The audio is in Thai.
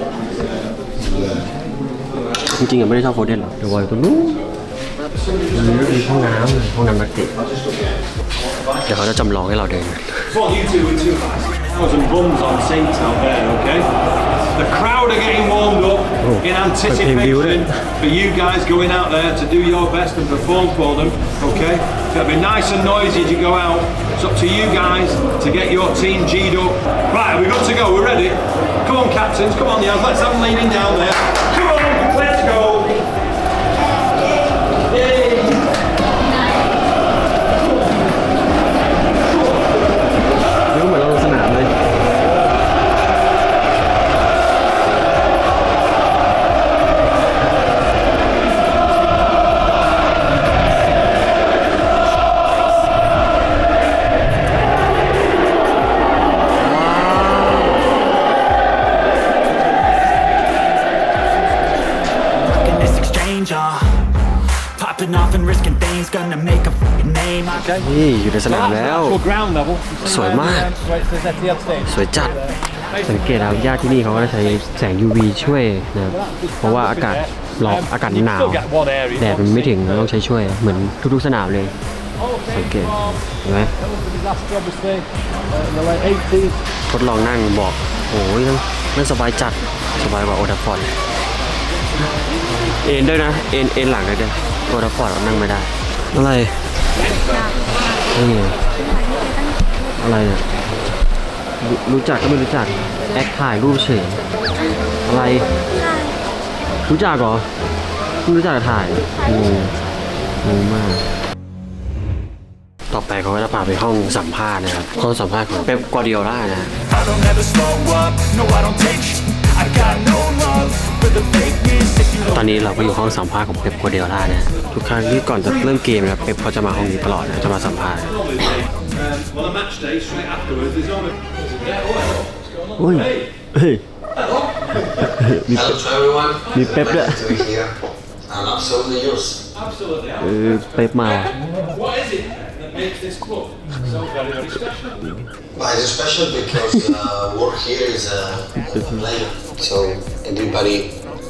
จริงๆอะไม่ได้ชอบโฟเดนหรอกเดี๋ยววอยตรงนู้นมันมีมี ห้องน้ำห้องน้ำนักเตะเดี๋ยวเขาจะจำลองให้เราเดิน Some bums on seats out there, okay? The crowd are getting warmed up oh, in anticipation for you guys going out there to do your best and perform for them, okay? It'll be nice and noisy as you go out. It's up to you guys to get your team G'd up. Right, we've got to go. We're ready. Come on, captains. Come on, yeah. Let's have them leaning down there. Risking things, gonna make a f***ing name. I นี่อยู่ในสนามแล้ว Actual ground level. สวยมาก Wait, there's Etihad Stadium. สวยจัด สังเกตนะครับญาติที่นี่เขาก็จะใช้แสง UV ช่วยนะครับเพราะว่าอากาศร้อนอากาศหนาว Still get one area. แดดมันไม่ถึงเราต้องใช้ช่วย เหมือนทุกๆสนามเลย สังเกตเห็นไหม His last job was there uh, in the late 80s. ทดลองนั่งบอกโอ้ยนั่งนั่งสบายจัด สบายกว่าโอทัฟฟอร์ดเอ็นด้วยนะ เอ็นเอ็นหลังเลยด้วย โอทัฟฟอร์ดนั่งไม่ได้ อะไรนี่ไงอะไรเนี่ยรู้รู้จักก็ไม่รู้จัก แอคถ่ายรูปเฉยอะไร รู้จักเหรอไม่รู้จักแต่ถ่ายงงงงมาก ต่อไปเขาก็จะพาไปห้องสัมภาษณ์นะครับห้องสัมภาษณ์ของเป๊ปกวาร์ดิโอล่านะ I don't ever slow up, no I don't take sh- I got no love for the fakeness if you ตอนนี้เราก็อยู่ห้องสัมภาษณ์ของเป๊ปกัวเดโอล่านะ ทุกครั้งที่ก่อนจะเริ่มเกมนะครับเป๊ปเขาจะมาห้องนี้ตลอดนะจะมาสัมภาษณ์ Um, well, a match day straight afterwards. There's only. อุ้ยเฮ้ย Hello to everyone. Mi Pepe. Glad to be here. I'm absolutely yours. เออเป๊ปมา What is it that makes this club so very, very special? Why is it special? Because uh, work here is a pleasure. So everybody